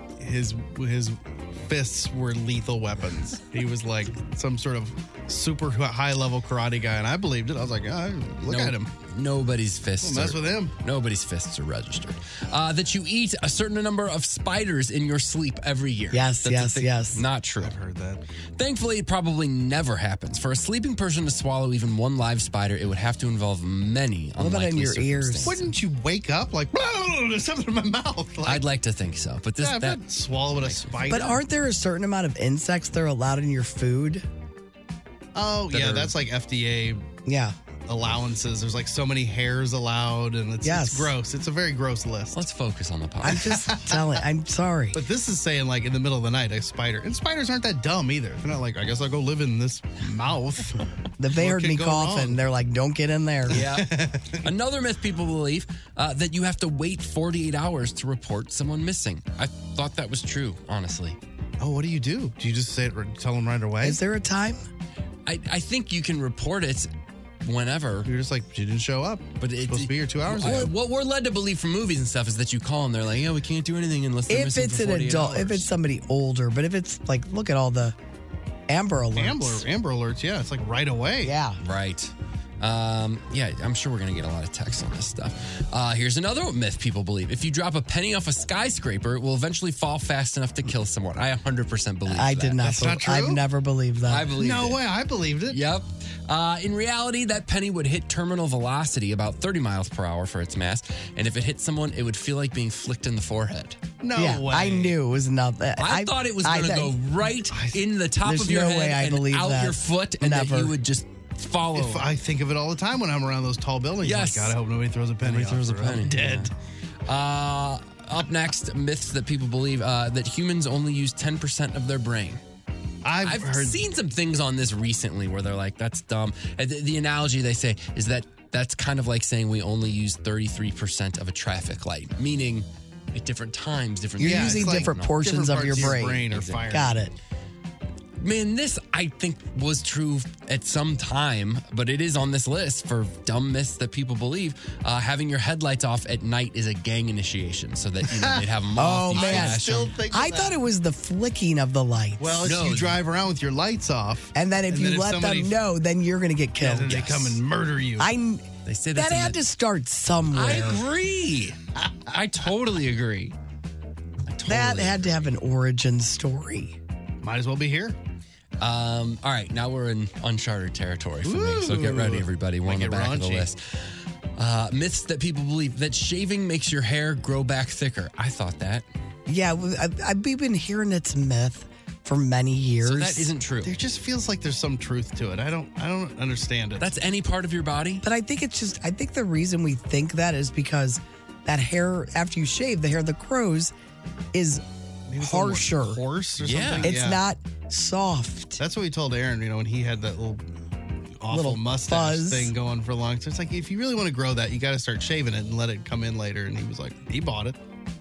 his his fists were lethal weapons. he was like some sort of super high level karate guy, and I believed it. I was like, oh, look No- at him. Nobody's fists. Don't mess are- with him. Nobody's fists are registered. Uh, that you eat a certain number of spiders in your sleep every year. Yes, That's a yes, thing- yes. Not true. I've heard that. Thankfully, it probably never happens. For a sleeping person to swallow even one live spider, it would have to involve many. What about in unlikely your ears? circumstances. Wouldn't you wake up like there's something in my mouth? Like, I'd like to think so, but this Yeah, I've that not swallowed a spider. But aren't there a certain amount of insects that are allowed in your food? oh that yeah, are- that's like FDA Yeah. allowances. There's like so many hairs allowed, and it's, Yes. it's gross. It's a very gross list. Let's focus on the pot. I'm just telling. I'm sorry. But this is saying like in the middle of the night, a spider. And spiders aren't that dumb either. They're not like, I guess I'll go live in this mouth. If they What heard could me go coughing, wrong? they're like, don't get in there. Yeah. Another myth people believe uh, that you have to wait 48 hours to report someone missing. I thought that was true, honestly. Oh, what do you do? Do you just say it, tell them right away? Is there a time? I, I think you can report it whenever. You're just like, she didn't show up. But it's supposed to be here two hours What, ago. what we're led to believe from movies and stuff is that you call and they're like, yeah, we can't do anything unless they're If missing it's for an 48 adult, if hours." it's somebody older, but if it's like, look at all the Amber Alerts. Amber, Amber Alerts, yeah, it's like right away. Yeah. Right. Um, yeah, I'm sure we're going to get a lot of texts on this stuff. Uh, here's another myth people believe. If you drop a penny off a skyscraper, it will eventually fall fast enough to kill someone. I 100% believe I that. did not. That's not believe- I've true? never believed that. I believe No it. way, I believed it. Yep. Uh, in reality, that penny would hit terminal velocity, about 30 miles per hour for its mass. And if it hit someone, it would feel like being flicked in the forehead. No yeah, way. I knew it was not that. I, thought it was I going to thought- go right in the top There's of your no head way I and believe out that. your foot, and that Never. you would just follow. If I think of it all the time when I'm around those tall buildings. Yes. Yes. God, I hope nobody throws a penny. Nobody off throws a or I'm penny, dead. Uh, up next, myths that people believe uh, that humans only use 10% of their brain. I've, I've heard. seen some things on this recently where they're like, that's dumb. And The, the analogy they say is that that's kind of like saying we only use 33% of a traffic light, meaning at different times, different You're Yeah, using it's like- different portions different of your parts of your brain. brain are firing. Got it. Man, this I think was true at some time, but it is on this list for dumb myths that people believe. Uh, having your headlights off at night is a gang initiation, so that you know, they'd have them Oh, off. you man. flash Still them. think of I that. thought it was the flicking of the lights. Well, it's No. you drive around with your lights off, and then if and you then if let somebody- them know, then you're going to get and killed. then they come and murder you. I They say that's that in had the- to start somewhere. I agree. I totally agree. I totally that had to have an origin story. Might as well be here. Um, all right, now we're in uncharted territory for me. So get Ooh. ready, everybody. We're on the Might get back of the raunchy. list. Uh, myths that people believe that shaving makes your hair grow back thicker. I thought that. Yeah, we- I, I, we've been hearing it's a myth for many years. So that isn't true. There just feels like there's some truth to it. I don't. I don't understand it. That's any part of your body. But I think it's just, I think the reason we think that is because that hair, after you shave, the hair that grows is harsher. horse or Yeah. something. It's not soft. That's what we told Aaron. You know, when he had that little awful Little mustache fuzz. thing going for a long time. It's like if you really want to grow that, you got to start shaving it and let it come in later. And he was like, he bought it.